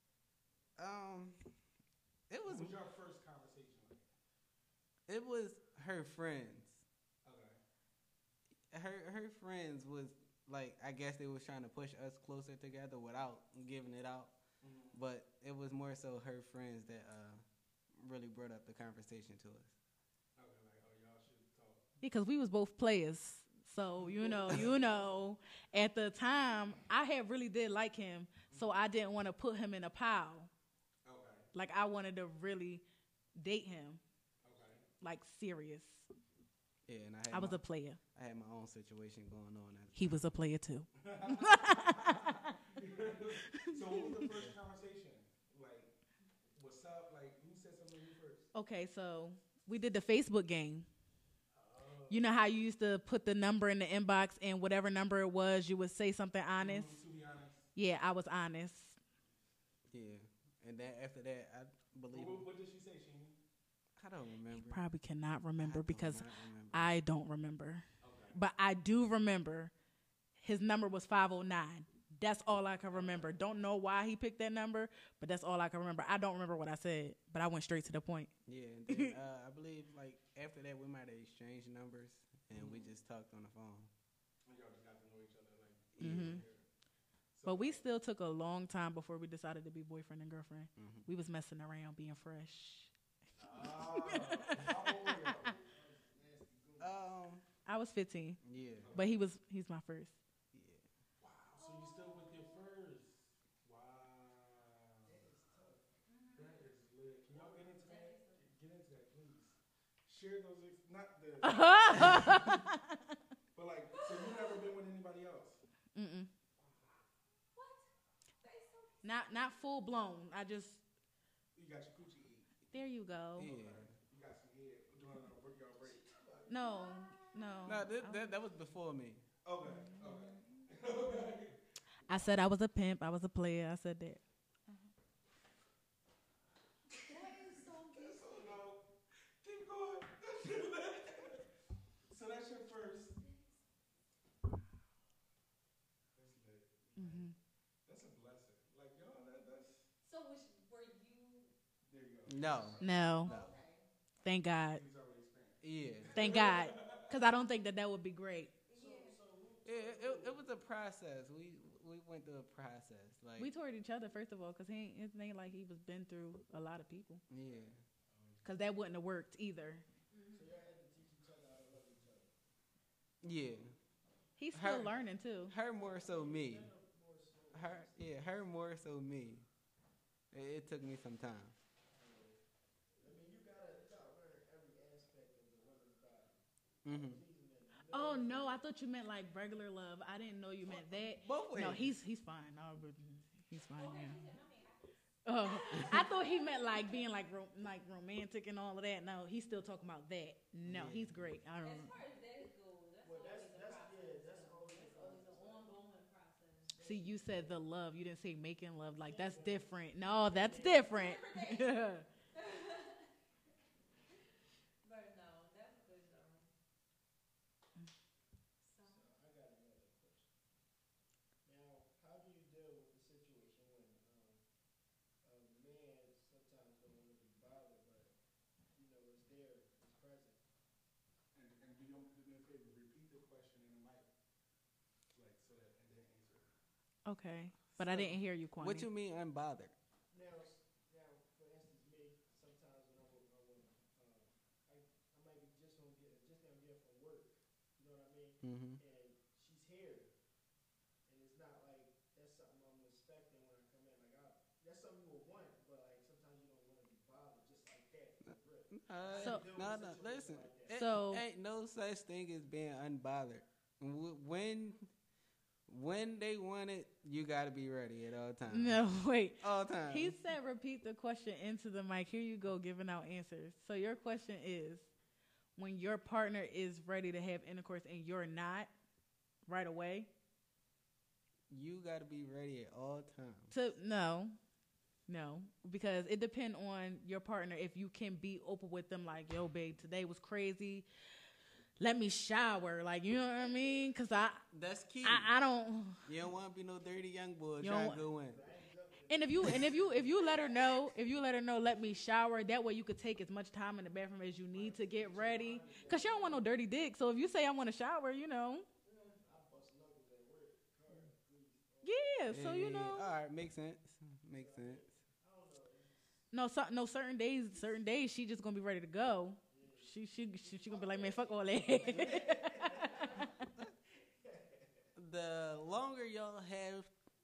Um, it was what was your first conversation like? it was her friends. Okay. Her her friends was like I guess they was trying to push us closer together without giving it out. But it was more so her friends that uh really brought up the conversation to us. Okay, like, oh, y'all should talk. because we was both players. So you know, you know, at the time, I had really did like him, so I didn't want to put him in a pile. Okay. Like I wanted to really date him, Okay. like serious. Yeah, and I had I was my, a player. I had my own situation going on at the He was a player too. So what was the first conversation? Like, what's up? Like, who said something to you first? Okay, so we did the Facebook game. You know how you used to put the number in the inbox, and whatever number it was, you would say something honest. To be honest, Yeah, I was honest. Yeah. And then after that I believe what, what did she say, Shani? I don't remember. Probably cannot remember do because remember. I don't remember. Okay. But I do remember his number was 509. That's all I can remember. Don't know why he picked that number, but that's all I can remember. I don't remember what I said, but I went straight to the point. Yeah, and then uh, I believe like after that we might have exchanged numbers and we just talked on the phone. And y'all just got to know each other, like. Mhm. But we still took a long time before we decided to be boyfriend and girlfriend. Mhm. We was messing around, being fresh. Um, I was 15, yeah, but he was he's my first. yeah. Wow. So you still with your first? Wow. That is tough. That is lit. Can y'all get into that? Get into that, please. Share those. Ex- not the. but like, so you never been with anybody else? Mm-mm. Not not full blown. I just You got your coochie eat. There you go. Yeah. You got some head during a work break. No, no. No, that, that that was before me. Okay. Okay. I said I was a pimp. I was a player. I said that. Mm-hmm. That's a blessing. Like y'all, that, that's So was, were you? there you go. No. No, No. thank God, He's already experienced. Yeah. thank God, because I don't think that that would be great. Yeah, it, it was a process. We we went through a process. Like We toured each other first of all, because he ain't, it ain't like he was been through a lot of people. yeah. Because that wouldn't have worked either. Yeah. He's still Her- learning too. Her more so me. Her yeah, her more so me. It, it took me some time. Mm-hmm. Oh no, I thought you meant like regular love. I didn't know you meant that. Both ways. No, he's he's fine. No, but he's fine now. Oh, I thought he meant like being like ro- like romantic and all of that. No, he's still talking about that. No, Yeah. he's great. I don't. As far as that goes, that's always a process. That's always an ongoing process. See, you said the love. You didn't say making love. Like that's different. No, that's different. But no, that's good though. Now, how do you deal with the situation when um, a man sometimes don't want to be bothered, but you know it's there, it's present. And and do you do me a favor, repeat the question in the mic, like so that and then answer. it. Okay, but I didn't hear you, Kwame. What do you mean unbothered? Now, now, for instance, me, sometimes when I'm, with- I'm um, I, I might be just on get, just now getting from work, you know what I mean? Mm-hmm. And she's here, and it's not like that's something I'm expecting when I come in. Like I, that's something you would want, but like sometimes you don't want to be bothered just like that. Uh, So- no, no. Listen, it So- ain't no such thing as being unbothered. When when they want it, you gotta be ready at all times. No, wait. all times. He said, repeat the question into the mic. Here you go, giving out answers. So your question is, when your partner is ready to have intercourse and you're not, right away. you gotta be ready at all times. To no, no, because it depends on your partner. If you can be open with them, like, yo, babe, today was crazy. Let me shower, like you know what I mean? Cause I, That's key. I, I don't. you don't want to be no dirty young boy You trying don't to go in. And if you and if you if you let her know, if you let her know, let me shower. That way you could take as much time in the bathroom as you need to get ready. Cause she don't want no dirty dick. So if you say I want to shower, you know. Yeah. So you know, All right, makes sense. Makes sense. no, so, no certain days, certain days she just gonna be ready to go. She she she, she gonna be like, man, fuck all that. The longer y'all have